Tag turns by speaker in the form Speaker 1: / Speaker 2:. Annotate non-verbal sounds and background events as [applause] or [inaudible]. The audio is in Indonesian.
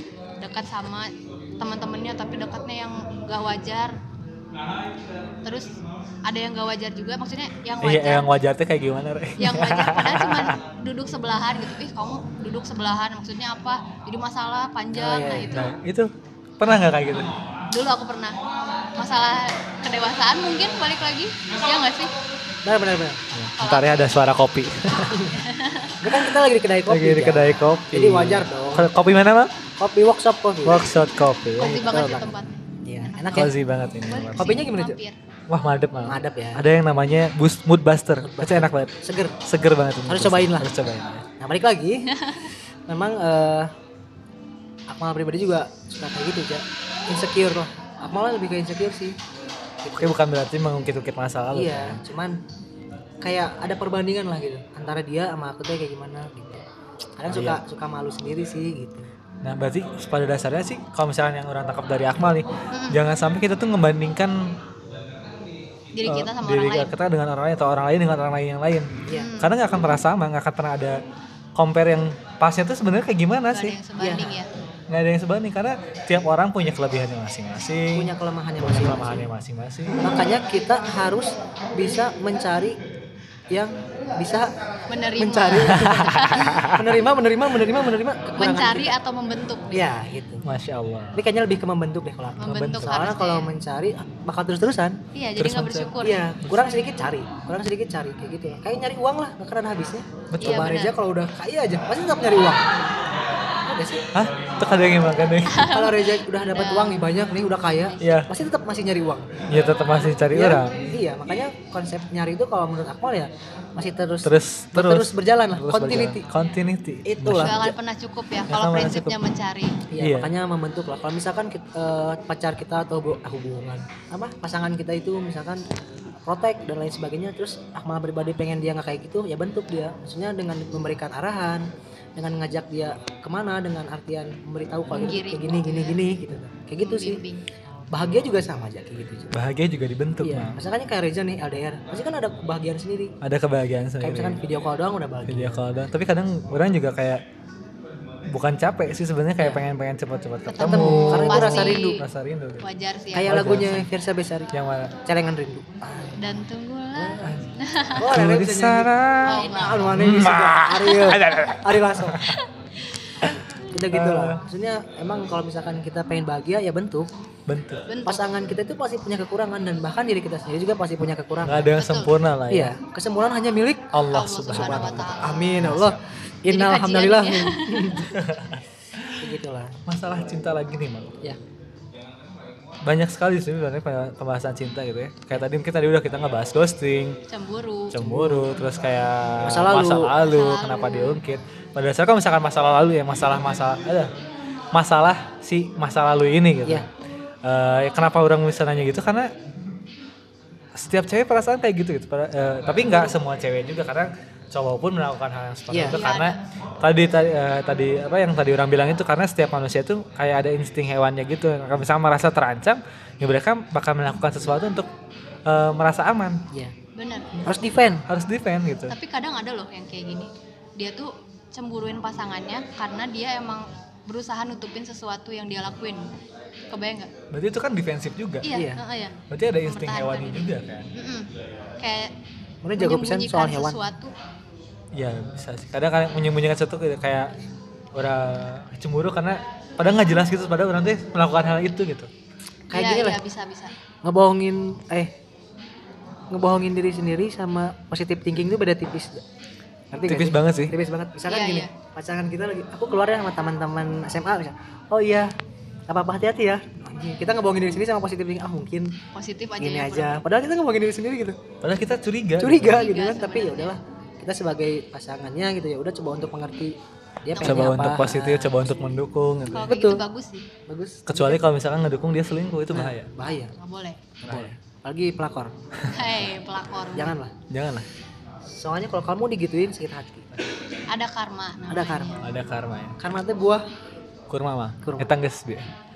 Speaker 1: dekat sama teman-temannya tapi dekatnya yang nggak wajar terus ada yang nggak wajar juga maksudnya yang wajar
Speaker 2: iya yang wajarnya kayak gimana re Nah,
Speaker 1: yang wajar padahal cuma duduk sebelahan gitu ih kamu duduk sebelahan maksudnya apa jadi masalah panjang
Speaker 3: Oh, iya,
Speaker 1: nah itu
Speaker 2: nah itu pernah nggak kayak gitu
Speaker 1: dulu aku pernah masalah kedewasaan mungkin balik lagi ya nggak sih
Speaker 3: benar benar benar
Speaker 2: ntar ya ada suara kopi
Speaker 3: Ini kan kita lagi di kedai kopi
Speaker 2: lagi di
Speaker 3: ya.
Speaker 2: kedai kopi
Speaker 3: Jadi wajar dong. Iya.
Speaker 2: Ko- kopi mana mal
Speaker 3: kopi workshop kopi
Speaker 2: workshop kopi
Speaker 1: pasti banget di
Speaker 3: banget.
Speaker 1: tempat
Speaker 3: Iya, enak ya.
Speaker 2: cozy banget ini
Speaker 1: Boleh
Speaker 2: Mal.
Speaker 3: Kopinya
Speaker 1: sih,
Speaker 3: gimana, Cuk?
Speaker 1: mampir.
Speaker 2: wah madep mal
Speaker 3: Ngadap ya.
Speaker 2: ada yang namanya boost mood buster itu enak banget
Speaker 3: Seger.
Speaker 2: seger banget ini.
Speaker 3: Harus cobain lah.
Speaker 2: harus cobain ya.
Speaker 3: Nah, balik
Speaker 1: [laughs]
Speaker 3: lagi. Memang eh Akmal pribadi juga suka kayak gitu, Cak. Insecure loh. Akmal lebih ke insecure sih.
Speaker 2: oke bukan berarti mengungkit-ungkit masa lalu
Speaker 3: Iya, cuman kayak ada perbandingan lah gitu antara dia sama aku tuh kayak gimana gitu. Kadang
Speaker 2: Oh,
Speaker 3: suka suka malu sendiri sih gitu.
Speaker 2: Nah berarti pada dasarnya sih kalau misalnya yang orang tangkap dari Akmal nih, jangan sampai kita tuh ngebandingkan
Speaker 1: diri kita sama
Speaker 2: Oh, Eh, diri
Speaker 1: orang lain
Speaker 2: kita dengan orang lain atau orang lain dengan orang lain yang lain.
Speaker 3: Iya.
Speaker 2: Karena nggak akan pernah sama, nggak akan pernah ada compare yang pasnya tuh sebenarnya kayak gimana
Speaker 1: nggak ada
Speaker 2: sih?
Speaker 1: yang sebanding ya
Speaker 2: Nggak ada yang sebanding karena tiap orang punya kelebihannya masing-masing,
Speaker 3: Punya kelemahannya
Speaker 2: punya
Speaker 3: masing-masing.
Speaker 2: kelemahannya masing-masing.
Speaker 3: Makanya kita harus bisa mencari yang bisa
Speaker 1: menerima
Speaker 3: mencari [laughs] menerima menerima menerima menerima kekurangan
Speaker 1: mencari
Speaker 3: kita.
Speaker 1: atau membentuk
Speaker 3: ya gitu
Speaker 2: Masya Allah.
Speaker 3: ini kayaknya lebih ke membentuk deh kalau aku.
Speaker 2: Membentuk.
Speaker 1: membentuk
Speaker 3: soalnya
Speaker 1: harusnya. ya.
Speaker 3: kalau mencari bakal terus terusan
Speaker 1: iya jadi
Speaker 2: Terus
Speaker 1: nggak
Speaker 2: mencari.
Speaker 1: bersyukur
Speaker 3: Iya, kurang sedikit cari, kurang sedikit cari kayak gitu. Kayak nyari uang lah, gak ada habisnya.
Speaker 2: Betul.
Speaker 1: Iya,
Speaker 3: Bang
Speaker 1: benar.
Speaker 3: Reza kalau udah kaya aja, pasti tetap nyari uang. Udah
Speaker 1: [laughs]
Speaker 3: sih.
Speaker 2: Hah? Itu kadang yang makan nih.
Speaker 3: Kalau Reza udah dapat
Speaker 1: Iya.
Speaker 3: uang nih banyak nih, udah kaya,
Speaker 2: Iya.
Speaker 3: pasti tetap masih nyari uang.
Speaker 2: Ya tetap masih cari
Speaker 3: Iya,
Speaker 2: orang.
Speaker 3: Iya, makanya konsep nyari itu kalau menurut Akmal ya masih terus
Speaker 2: Terus terus
Speaker 3: terus berjalan lah,
Speaker 2: terus
Speaker 3: continuity.
Speaker 2: berjalan. Continuity.
Speaker 3: Itulah.
Speaker 1: nggak akan pernah cukup ya
Speaker 2: Nggak
Speaker 1: kalau
Speaker 2: akan pernah
Speaker 1: prinsipnya mencari
Speaker 3: Iya,
Speaker 2: Iya.
Speaker 3: makanya membentuk lah. Kalau misalkan kita, eh, pacar kita atau hubu- hubungan apa pasangan kita itu misalkan protek dan lain sebagainya, terus Akmal pribadi pengen dia nggak kayak gitu, ya bentuk dia. Maksudnya dengan memberikan arahan, dengan ngajak dia kemana, dengan artian memberitahu kalau gitu,
Speaker 1: Menggiring.
Speaker 3: kayak gini gini gini gitu. Kayak gitu sih.
Speaker 1: membimbing.
Speaker 3: Bahagia juga sama aja kayak gitu. juga.
Speaker 2: Bahagia juga dibentuk,
Speaker 3: Iya.
Speaker 2: Mal.
Speaker 3: Misalkan kayak Reza nih LDR, pasti kan ada kebahagiaan sendiri.
Speaker 2: Ada kebahagiaan
Speaker 3: Kayak
Speaker 2: sendiri.
Speaker 3: misalkan video call doang udah bahagia.
Speaker 2: video call doang. ya tapi kadang orang juga kayak bukan capek sih sebenarnya kayak pengen-pengen cepat-cepat ketemu
Speaker 3: Ketemu, karena itu
Speaker 1: Pasti.
Speaker 3: rasa rindu.
Speaker 2: rasa rindu gitu.
Speaker 1: wajar sih ya
Speaker 3: Kayak lagunya Versa Besari,
Speaker 2: yang mana
Speaker 3: Celengan Rindu.
Speaker 1: dan tunggulah
Speaker 3: Oh, Reza
Speaker 2: Aku di
Speaker 3: bisa nyanyi.
Speaker 2: sana
Speaker 3: Ah, lu aneh bisa gua. Ariel. Ariel Lasso. Udah gitu lah. Maksudnya emang kalau misalkan kita pengen bahagia ya bentuk.
Speaker 2: bentuk
Speaker 1: bentuk
Speaker 3: Pasangan kita itu pasti punya kekurangan dan bahkan diri kita sendiri juga pasti punya
Speaker 2: nggak
Speaker 3: kekurangan.
Speaker 2: ada yang sempurna lah ya
Speaker 3: Iya, kesempurnaan hanya milik
Speaker 2: Allah
Speaker 1: Allah
Speaker 2: subhanahu wa
Speaker 1: subhanahu wa ta'ala.
Speaker 3: Amin Allah.
Speaker 1: Jadi
Speaker 3: Innal
Speaker 1: kajian
Speaker 3: hamdalillah.
Speaker 1: ini ya.
Speaker 3: [laughs]
Speaker 1: [laughs]
Speaker 3: Begitulah.
Speaker 2: masalah cinta lagi nih mal
Speaker 1: Iya.
Speaker 3: Ya.
Speaker 2: banyak sekali sih sebenarnya pe- pembahasan cinta gitu ya kayak tadi mungkin tadi udah kita ngebahas ghosting
Speaker 1: cemburu
Speaker 2: cemburu terus kayak
Speaker 3: Masa lalu.
Speaker 2: lalu, kenapa diungkit pada dasarnya kalau misalkan masalah lalu ya masalah masalah ada masalah si masa lalu ini gitu
Speaker 3: Iya.
Speaker 2: Eh, kenapa orang bisa nanya gitu karena setiap cewek perasaan kayak gitu gitu Pada- eh, tapi nggak semua cewek juga karena cowok pun melakukan hal yang seperti
Speaker 3: Iya.
Speaker 2: itu
Speaker 1: Iya,
Speaker 2: karena tadi tadi eh, tadi apa yang tadi orang bilang itu karena setiap manusia itu kayak ada insting hewannya gitu kalau misalnya merasa terancam ya mereka bakal melakukan sesuatu untuk eh, merasa aman
Speaker 3: Iya.
Speaker 1: bener
Speaker 3: Harus defend.
Speaker 2: harus defend gitu
Speaker 1: tapi kadang ada loh yang kayak gini dia tuh cemburuin pasangannya karena dia emang berusaha nutupin sesuatu yang dia lakuin kebayang nggak
Speaker 2: berarti itu kan defensif juga
Speaker 1: iya
Speaker 3: Iya.
Speaker 1: heeh, iya
Speaker 2: berarti ada insting
Speaker 1: Mempertahankan
Speaker 2: hewani
Speaker 1: diri.
Speaker 2: juga kan
Speaker 1: Mm-mm. kayak
Speaker 3: Mana jago pisan soal
Speaker 1: menyembunyikan
Speaker 3: hewan.
Speaker 1: sesuatu
Speaker 2: ya bisa sih kadang kadang menyembunyikan sesuatu kayak- kayak orang cemburu karena padahal nggak jelas gitu padahal orang tuh melakukan hal itu gitu
Speaker 3: Kayak
Speaker 1: Iya,
Speaker 3: gini lah.
Speaker 1: iya, bisa bisa
Speaker 3: Ngebohongin eh ngebohongin diri sendiri sama positive thinking itu beda tipis. Ngerti gak
Speaker 2: tipis
Speaker 3: sih?
Speaker 2: banget sih
Speaker 3: Tipis banget. Misalkan
Speaker 1: Iya,
Speaker 3: gini,
Speaker 1: iya.
Speaker 3: pasangan kita lagi aku keluar ya sama teman-teman SMA misal. Oh iya. Gak apa-apa hati-hati ya. Anjing, Kita ngebohongin diri sendiri sama positive thinking. Ah mungkin
Speaker 1: positif aja
Speaker 3: gini
Speaker 1: ya,
Speaker 3: aja. Padahal kita ngebohongin diri sendiri gitu.
Speaker 2: padahal kita curiga
Speaker 3: curiga
Speaker 1: Curiga
Speaker 3: gitu kan tapi ya
Speaker 1: sebenarnya.
Speaker 3: udahlah kita sebagai pasangannya gitu ya udah coba untuk mengerti dia pengennya
Speaker 2: coba
Speaker 3: apa.
Speaker 2: untuk positif coba untuk mendukung gitu.
Speaker 1: kalau kayak
Speaker 3: Betul.
Speaker 1: gitu bagus sih
Speaker 3: bagus
Speaker 2: kecuali kalau misalkan ngedukung dia selingkuh itu bahaya
Speaker 3: bahaya
Speaker 1: nggak
Speaker 3: [laughs]
Speaker 1: boleh
Speaker 3: boleh lagi pelakor
Speaker 1: hei pelakor
Speaker 3: janganlah
Speaker 2: janganlah
Speaker 3: soalnya kalau kamu digituin sakit hati
Speaker 1: ada karma namanya.
Speaker 3: ada karma
Speaker 2: ada karma ya
Speaker 3: karma itu buah
Speaker 2: kurma mah
Speaker 3: Kurma.
Speaker 2: Eta geus dia